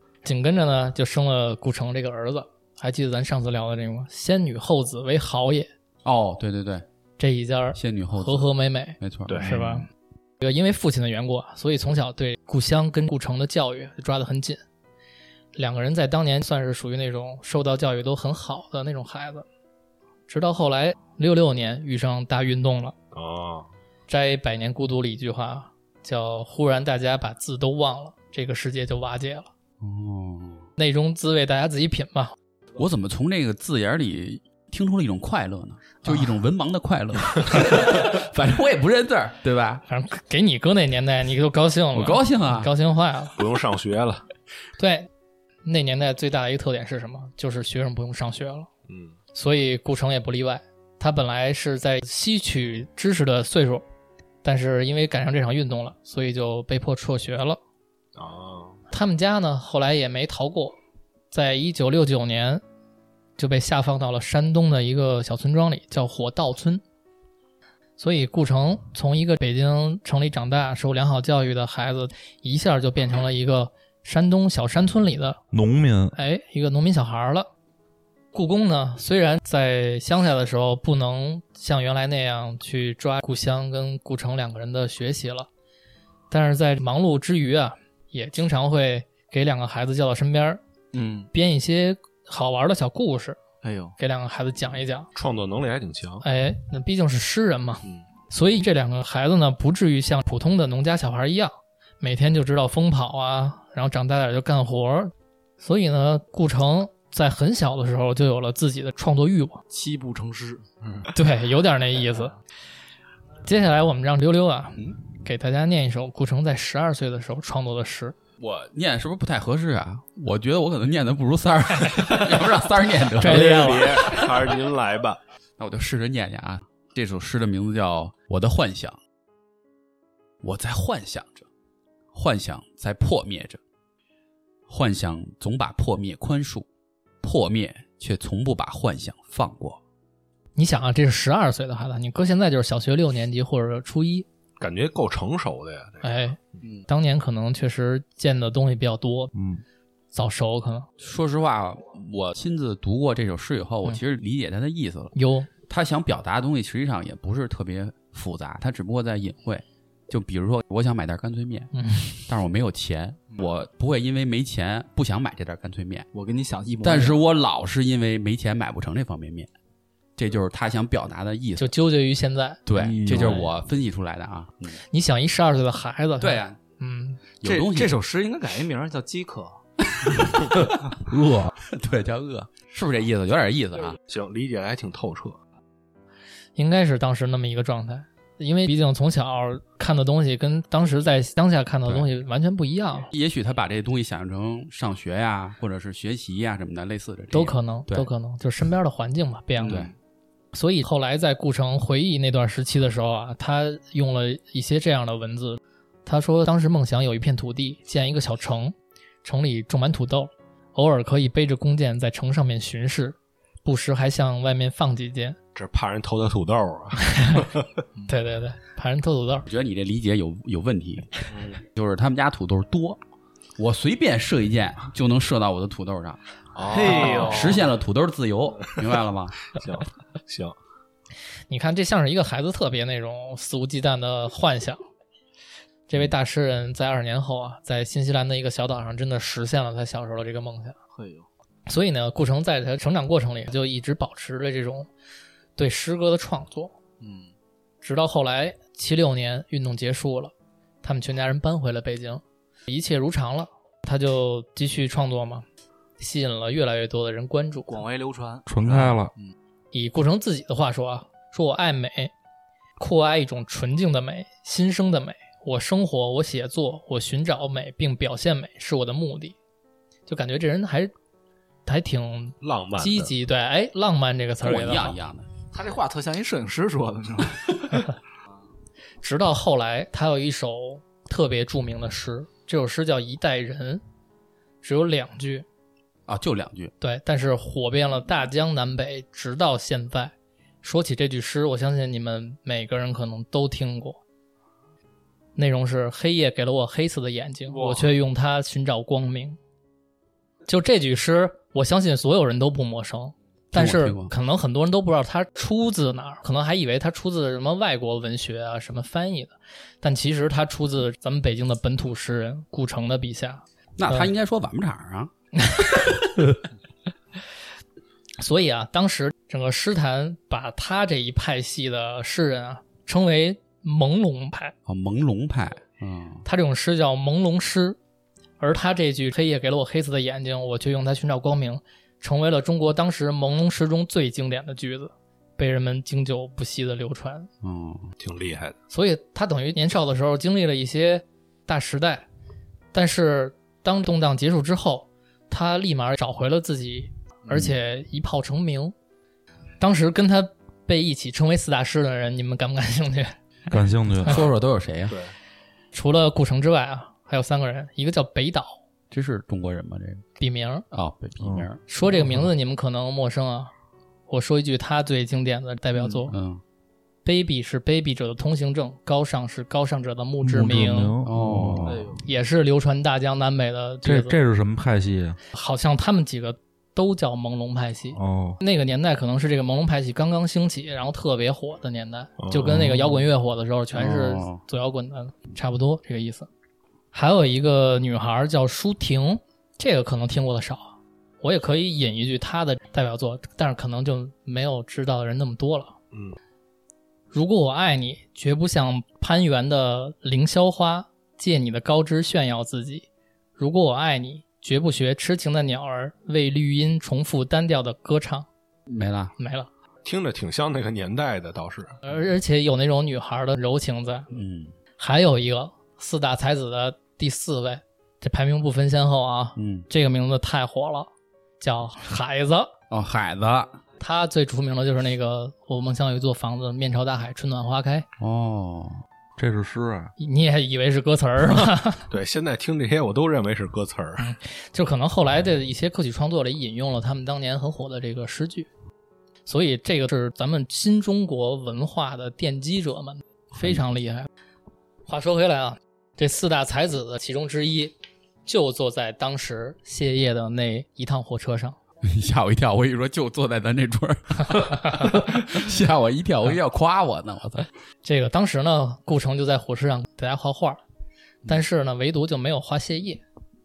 紧跟着呢，就生了顾城这个儿子。还记得咱上次聊的这个吗？先女后子为好也，哦，对对对，这一家儿仙女后子，和和美美，没错，对是吧？这个因为父亲的缘故啊，所以从小对故乡跟顾城的教育抓得很紧。两个人在当年算是属于那种受到教育都很好的那种孩子，直到后来六六年遇上大运动了，哦，摘《百年孤独》里一句话叫“忽然大家把字都忘了，这个世界就瓦解了”。哦，内中滋味大家自己品吧。我怎么从这个字眼儿里听出了一种快乐呢？啊就是一种文盲的快乐。 反正我也不认字儿，对吧？反正给你哥那年代，你都高兴了，我高兴啊！高兴坏了。不用上学 了。对，那年代最大的一个特点是什么？就是学生不用上学了，嗯，所以顾城也不例外。他本来是在吸取知识的岁数，但是因为赶上这场运动了，所以就被迫辍学了。啊，他们家呢，后来也没逃过，在一九六九年就被下放到了山东的一个小村庄里，叫火稻村。所以，顾城从一个北京城里长大、受良好教育的孩子，一下就变成了一个山东小山村里的农民哎一个农民小孩儿了。故宫呢，虽然在乡下的时候不能像原来那样去抓故乡跟顾城两个人的学习了，但是在忙碌之余啊，也经常会给两个孩子叫到身边儿，嗯，编一些好玩的小故事哎呦，给两个孩子讲一讲。创作能力还挺强。哎，那毕竟是诗人嘛，嗯所以这两个孩子呢，不至于像普通的农家小孩一样，每天就知道疯跑啊，然后长大点就干活儿。所以呢，顾城在很小的时候就有了自己的创作欲望，七步成诗，对，有点那意思。接下来我们让溜溜啊，给大家念一首顾城在十二岁的时候创作的诗。我念是不是不太合适啊？我觉得我可能念的不如三儿， 要不让三儿念哎得了。这别，还是您来吧。那我就试着念念啊。这首诗的名字叫《我的幻想》。我在幻想着，幻想在破灭着，幻想总把破灭宽恕，破灭却从不把幻想放过。你想啊，这是十二岁的孩子，你哥现在就是小学六年级或者初一，感觉够成熟的呀。这个哎，嗯，当年可能确实见的东西比较多，嗯，早熟可能说实话，啊我亲自读过这首诗以后，嗯我其实理解他的意思了。有他想表达的东西实际上也不是特别复杂，他只不过在隐晦。就比如说，我想买袋干脆面，嗯，但是我没有钱，嗯我不会因为没钱不想买这袋干脆面，我跟你想一模一样，但是我老是因为没钱买不成这方便面，这就是他想表达的意思就。纠结于现在。对，嗯这就是我分析出来的啊。你想一十二岁的孩子，对，啊，嗯，有这东西这首诗应该改一名儿叫《饥渴》，饿， 对，叫饿，是不是这意思？有点意思啊。行，理解的还挺透彻。应该是当时那么一个状态，因为毕竟从小看的东西跟当时在当下看到的东西完全不一样，也许他把这东西想象成上学呀、或者是学习呀、什么的，类似的这种，都可能，对都可能，就是身边的环境嘛变了。对，所以后来在顾城回忆那段时期的时候啊，他用了一些这样的文字。他说，当时梦想有一片土地，建一个小城，城里种满土豆，偶尔可以背着弓箭在城上面巡视，不时还向外面放几箭。这怕人偷他土豆 啊！嗯对对对，盘人偷土豆我。觉得你这理解有有问题，就是他们家土豆多，我随便射一箭就能射到我的土豆上，嘿哎呦实现了土豆自由，明白了吗？行行，你看，这像是一个孩子特别那种肆无忌惮的幻想。这位大诗人在二十年后啊，在新西兰的一个小岛上，真的实现了他小时候的这个梦想。哎呦，所以呢，顾城在他成长过程里就一直保持着这种对诗歌的创作，嗯，直到后来七六年运动结束了，他们全家人搬回了北京，一切如常了，他就继续创作嘛，吸引了越来越多的人关注。广为流传，传开了，嗯以顾城自己的话说啊，说我爱美，酷爱一种纯净的美，新生的美。我生活，我写作，我寻找美并表现美是我的目的。就感觉这人还还挺浪漫的积极，对，哎，浪漫这个词儿跟我给一的样好一。样的。他这话特像一摄影师说的，你知道吗？直到后来，他有一首特别著名的诗，这首诗叫《一代人》，只有两句，啊，就两句，对，但是火遍了大江南北，直到现在。说起这句诗，我相信你们每个人可能都听过。内容是：黑夜给了我黑色的眼睛，哇我却用它寻找光明。就这句诗，我相信所有人都不陌生，但是听过可能很多人都不知道它出自哪儿，可能还以为它出自什么外国文学啊，什么翻译的，但其实它出自咱们北京的本土诗人顾城的笔下。那他应该说晚不场啊，所以啊，当时整个诗坛把他这一派系的诗人啊称为朦胧派，啊，朦胧派，嗯，他这种诗叫朦胧诗，而他这句“黑夜给了我黑色的眼睛，我却用它寻找光明”成为了中国当时朦胧诗中最经典的句子，被人们经久不息的流传。嗯，挺厉害的。所以他等于年少的时候经历了一些大时代，但是当动荡结束之后，他立马找回了自己，而且一炮成名。当时跟他被一起称为四大师的人，你们 感不感兴趣？感兴嗯趣。说说都有谁呀、对，除了顾城之外啊，还有三个人，一个叫北岛，这是中国人吗？这个笔名。啊，北笔名，说这个名字你们可能陌生啊，我说一句他最经典的代表作嗯， ：“Baby 是 baby 者的通行证，高尚是高尚者的墓志铭。哦嗯哎，呦，也是流传大江南北的句这子。这是什么派系？啊好像他们几个都叫朦胧派系。哦，那个年代可能是这个朦胧派系刚刚兴起，然后特别火的年代哦，就跟那个摇滚乐火的时候，全是哦左摇滚的差不多这个意思。还有一个女孩叫舒婷，这个可能听过的少，我也可以引一句她的代表作，但是可能就没有知道的人那么多了。嗯，如果我爱你，绝不像攀援的凌霄花，借你的高枝炫耀自己；如果我爱你，绝不学痴情的鸟儿，为绿荫重复单调的歌唱。没了。没了，听着挺像那个年代的，倒是而而且有那种女孩的柔情在。嗯还有一个四大才子的第四位，这排名不分先后啊，嗯，这个名字太火了，叫海子。哦，海子，他最出名的就是那个“我梦想有一座房子，面朝大海，春暖花开哦，这是诗啊”，。你也以为是歌词儿是吧？对。现在听这些，我都认为是歌词儿。嗯就可能后来的一些歌曲创作里引用了他们当年很火的这个诗句，所以这个是咱们新中国文化的奠基者们，非常厉害。话说回来啊，这四大才子的其中之一，就坐在当时谢烨的那一趟火车上。 吓我一跳！我跟你说，就坐在咱这桌儿， 吓我一跳！我以为要夸我呢，我操！这个当时呢，顾城就在火车上给大家画画，但是呢，唯独就没有画谢烨。